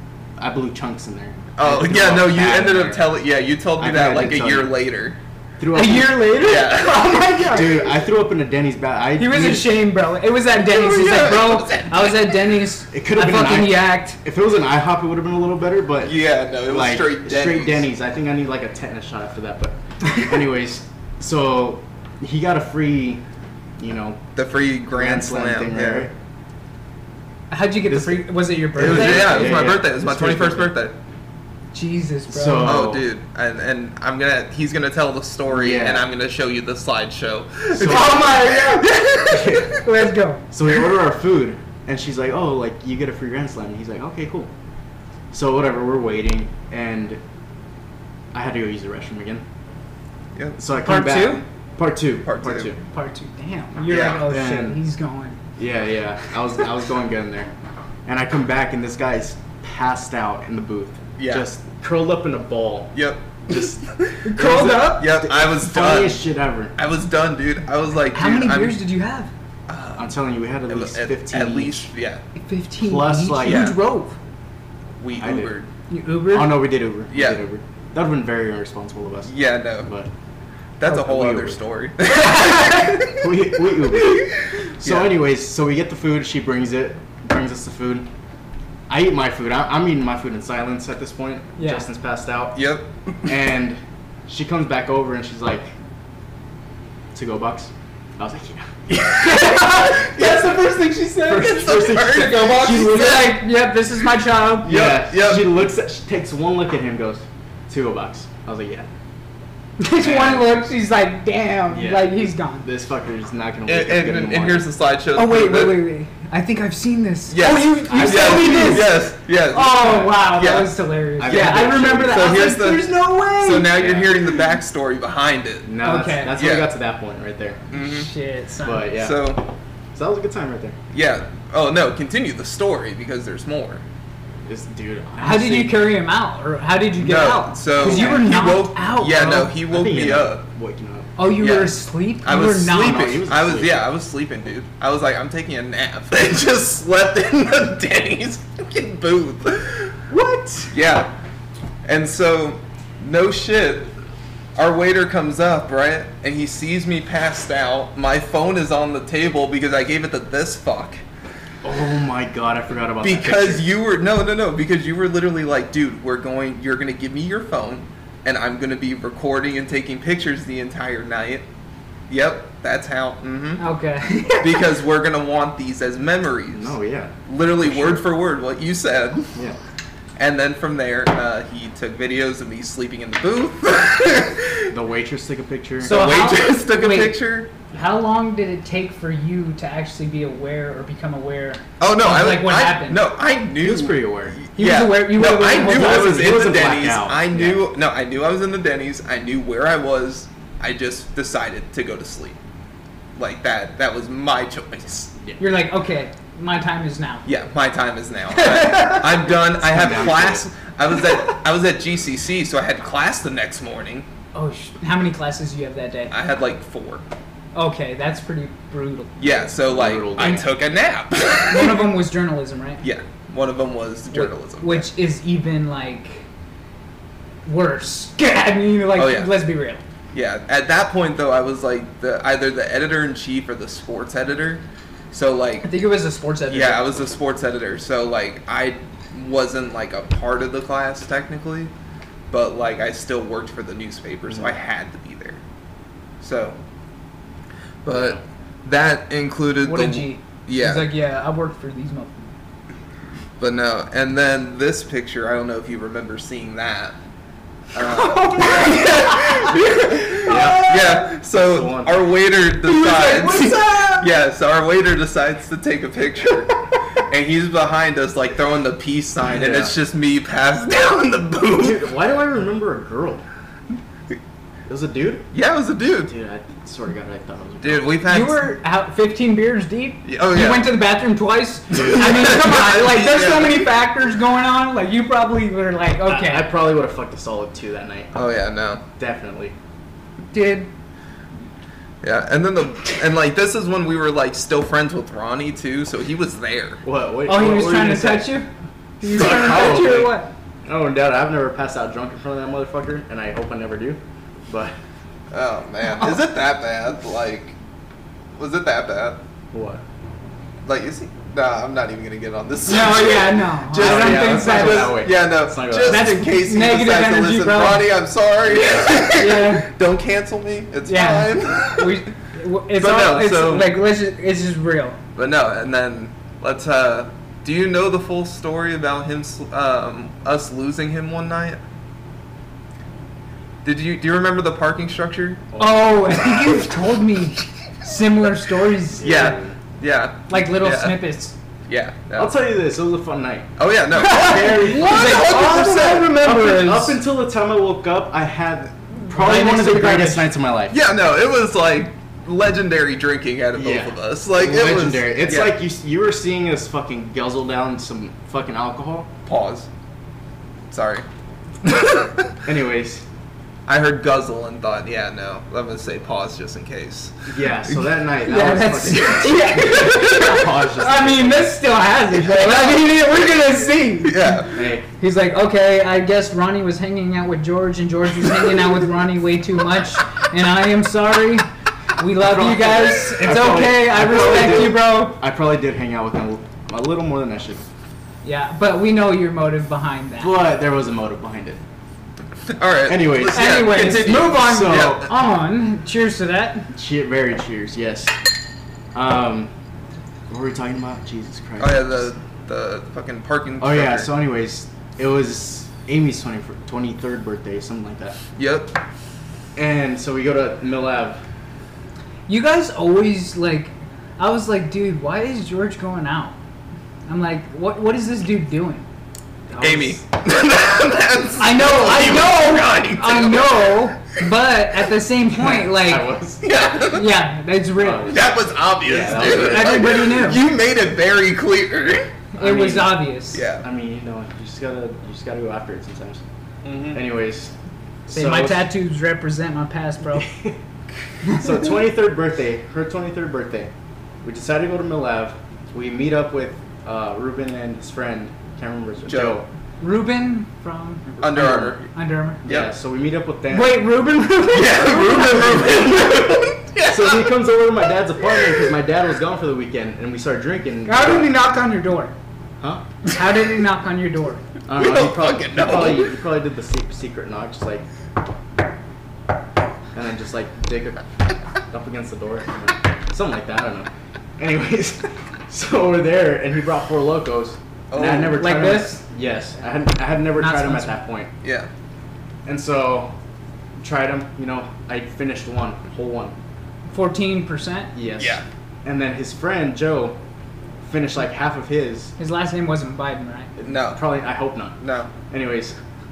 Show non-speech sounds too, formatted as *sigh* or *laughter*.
I blew chunks in there. oh I threw yeah, up no, you bad in ended up there. telling. Yeah, you told me I think that I like did a tell year you. later. Threw A up year later? Yeah. *laughs* Oh my god. Dude, I threw up in a Denny's bath. He was ashamed, bro. It was at Denny's. He's Yeah. like, bro, I was at Denny's. It could've I been an fucking act- yacked. If it was an IHOP, it would have been a little better, but Yeah, no, it was like straight Denny's. I think I need like a tetanus shot after that. But, anyways, so he got a free, you know, The free Grand, Slam. yeah. right? How'd you get the This- free? Was it your It was, birthday? yeah, it was Yeah, my yeah. birthday. It was my It's pretty 21st good. birthday. Jesus, bro. So- Oh, Oh. dude, and, and I'm gonna he's gonna tell the story, Yeah. and I'm gonna show you the slideshow. *laughs* So- *laughs* oh my god! Let's go. So we order our food, and she's like, "Oh, like you get a free grand slam." And he's like, "Okay, cool." So whatever, we're waiting, and I had to go use the restroom again. *laughs* Yep. So I come Part back. two? Part two. Part two. Part two. Damn. You're Yeah, like, oh man. shit, he's going. Yeah, yeah. I was I was going good in there, and I come back, and this guy's passed out in the booth. Yeah. Just curled up in a ball. Yep. *laughs* Just Curled up? Yep. I was done. funniest shit ever. I was done, dude. I was like, How dude, many I'm- beers did you have? I'm telling you, we had at At, least at- fifteen. at each. least, yeah. Fifteen. Plus, each? like- you Yeah. drove. We I did. Ubered. You Uber. *laughs* Oh no, we did Uber. Yeah. We did Uber. That would have been very irresponsible of us. Yeah, no. But That's a Okay, whole we other Ubered. story. *laughs* we, we Ubered. So, Yeah. anyways, so we get the food. She brings it, brings us the food. I eat my food. I, I'm eating my food in silence at this point. Yeah. Justin's passed *laughs* out. yep. And she comes back over and she's like, "To go bucks." I was like, "Yeah." *laughs* That's the first thing she said. First- It's the first thing she first said. thing She she You're literally- said. like, yep, this is my child. Yeah, yeah. She looks at. She takes one look at him. Goes, "To go bucks." I was like, "Yeah." Just one look, she's like, damn, Yeah. like he's gone. This fucker is not gonna. Wake And, up and, good in the and morning. here's the slideshow. Oh wait, for the- wait, wait, wait. I think I've seen this. Yes. Oh, you you I- sent me yeah, this. Yes, yes. Oh wow, Yeah. that was hilarious. I yeah, remember I that. remember that. So I was here's like, the- there's no way. So now you're Yeah. hearing the backstory behind it. No, Okay. that's, that's Yeah. Mm-hmm. when we got to that point right there. Mhm. Shit, son. But yeah, so, So, that was a good time right there. yeah, Oh no, continue the story because there's more. This dude. How did honestly- you carry him out, or how did you get no, out? so because you were he knocked woke, out. Yeah, bro. no, he I woke think he me ended up. Waking up. Oh, you yeah. were asleep. You I was were sleeping. knocked. he was I was asleep. yeah, I was sleeping, dude. I was like, I'm taking a nap. *laughs* I just slept in the *laughs* Denny's fucking booth. What? Yeah. And so, no shit. Our waiter comes up, right? And he sees me passed out. My phone is on the table because I gave it to this fuck. Oh my god, I forgot about that picture. Because you were no no no because you were literally like, dude, we're going you're gonna give me your phone and I'm gonna be recording and taking pictures the entire night. Yep, that's how mm-hmm Okay. *laughs* because we're gonna want these as memories. No, yeah, literally word for word what you said. yeah. And then from there, uh, he took videos of me sleeping in the booth. *laughs* The waitress took a picture. So- the how- waitress took a wait. picture. How long did it take for you to actually be aware or become aware? Oh no! of, I like what I- happened. No, I knew. he was pretty aware. He was aware- you were no, aware I the knew whole time. I He was wasn't- he in the wasn't blacked Denny's. out. I knew. No, I knew I was in the Denny's. I knew where I was. I just decided to go to sleep. Like that. That was my choice. You're like, okay, my time is now. Yeah, my time is now. *laughs* I, I'm done. I come have down to class. it. I was at I was at GCC, so I had class the next morning. Oh, sh- how many classes you have that day? I had like four. Okay, that's pretty brutal. Yeah, so like Brutal. I took a nap. *laughs* One of them was journalism, right? yeah, one of them was journalism. Which is even like worse. *laughs* I mean, like, Oh, yeah. let's be real. Yeah, at that point though, I was like the either the editor in chief or the sports editor. So like I think it was a sports editor. Yeah, I was a sports editor, so like I wasn't like a part of the class technically, but like I still worked for the newspaper, so I Mm-hmm. had to be there. So, but that included What the a G. yeah, He's like, yeah, I worked for these months. but no, and then this picture. I don't know if you remember seeing *laughs* that. Uh, Oh *laughs* yeah, Yeah. That's so the one. our waiter decides. *laughs* "What's up?" Yeah, so our waiter decides to take a *laughs* picture, and he's behind us, like throwing the peace sign, and Yeah. it's just me passed *laughs* down the booth. Dude, why do I remember a girl? It was a dude. Yeah, it was a dude. Dude, I swear to God, I thought it was a Dude, we've had. You were out 15 beers deep. Yeah, oh, yeah. You went to the *laughs* bathroom twice. I mean, come on. Like, there's so Yeah. many factors going on. Like, you probably were like, okay, I, I probably would have fucked a solid two that night. Oh yeah, no. Definitely. did. Yeah, and then the and like this is when we were like still friends with Ronnie too, so he was there. What? Wait, Oh, he what- was what were trying you to gonna touch say? you? He was trying to touch you or what? Oh, no doubt. I've never passed out drunk in front of that motherfucker, and I hope I never do. But Oh man, is it that bad? Like, was it that bad? what? Like, is he? Nah, I'm not even gonna get on this. *laughs* No, *laughs* yeah, no. Just- I don't yeah, think that's not that what was. I way. Yeah, no. Let's not go Just that way. in case he Negative decides to energy, listen, bro. Ronnie, I'm *laughs* sorry. Yeah. Don't cancel me. It's *laughs* Yeah. fine. We, it's But all, no, it's so- like let's just, it's just real. but no, and then let's. uh Do you know the full story about him? sl- Um, us losing him one night. Did you do you remember the parking structure? Oh, I think you've told me similar *laughs* stories. Yeah, yeah, Like little Yeah. snippets. yeah. no. I'll tell you this. It was a fun night. Oh yeah, *laughs* no. Very What? fun. All that I remember up, is- up until the time I woke up, I had probably Right one next of to the the greatest garbage. nights of my life. yeah, no. It was like legendary drinking out of Yeah. both of us. Like it was legendary. it's yeah. like you s- you were seeing us fucking guzzle down some fucking alcohol. pause. *laughs* Sorry. Anyways, I heard guzzle and thought, yeah, no, I'm gonna say pause just in *laughs* case. yeah. So that night, that Yeah, was that's. fucking. *laughs* *laughs* Yeah. *laughs* I was just- I mean, this still has it. Though. I mean, we're gonna see. *laughs* Yeah, hey, He's like, okay, I guess Ronnie was hanging out with George, and George was hanging out with Ronnie way too much, and I am sorry. We love *laughs* you guys. It's I probably- okay. I I probably respect do. you, bro. I probably did hang out with him a little more than I should, Yeah, but we know your motive behind that. but there was a motive behind it. all right. Anyways. Let's- yeah, Anyways, continue. move on. So- Yeah. On. Cheers to that. Cheer, very cheers, yes. Um, what were we talking about? Jesus Christ. Oh yeah, the the fucking parking. Oh yeah. So, structure. anyways, it was Amy's 20, 23rd birthday, something like that. Yep. And so we go to Mill Ave. You guys always like. I was like, dude, why is George going out? I'm like, what? What is this dude doing? I Amy. was- *laughs* That's- I know, You I were trying know, I to. know, but at the *laughs* same point, I like, was. *laughs* Yeah. yeah, it's real. Oh, That was obvious, Yeah, that was dude. it. Everybody knew. You made it very clear. It was mean- obvious. Yeah. I mean, you know, you just gotta, you just gotta go after it sometimes. Mm-hmm. Anyways, Say, my tattoos represent my past, bro. *laughs* so 23rd birthday, her 23rd birthday, we decided to go to Milav. We meet up with uh, Ruben and his friend. Can't remember his Joe. Ruben from Under Armour. Under Armour. Yeah. Yeah. So we meet up with them. Wait, Ruben, Ruben. Yeah, *laughs* Ruben, Ruben. *laughs* yeah. So he comes over to my dad's apartment because my dad was gone for the weekend, and we start drinking. How did he knock on your door? Huh? How did he knock on your door? I We don't know. don't He probably, fucking know. He probably, he probably did the secret, secret knock, just like, and then just like dig it up against the door, something like that. I don't know. Anyways, *laughs* so we're there, and he brought four locos. and I Oh. had never Like tried 'em- this? Yes, I had I had never Not tried them at sponsored. that point, yeah. and so tried them. You know, I finished one, whole one. Fourteen percent. Yes. Yeah. And then his friend Joe finished like half of his. His last name wasn't Biden, right? No. Probably, I hope not. No. *laughs* Anyways,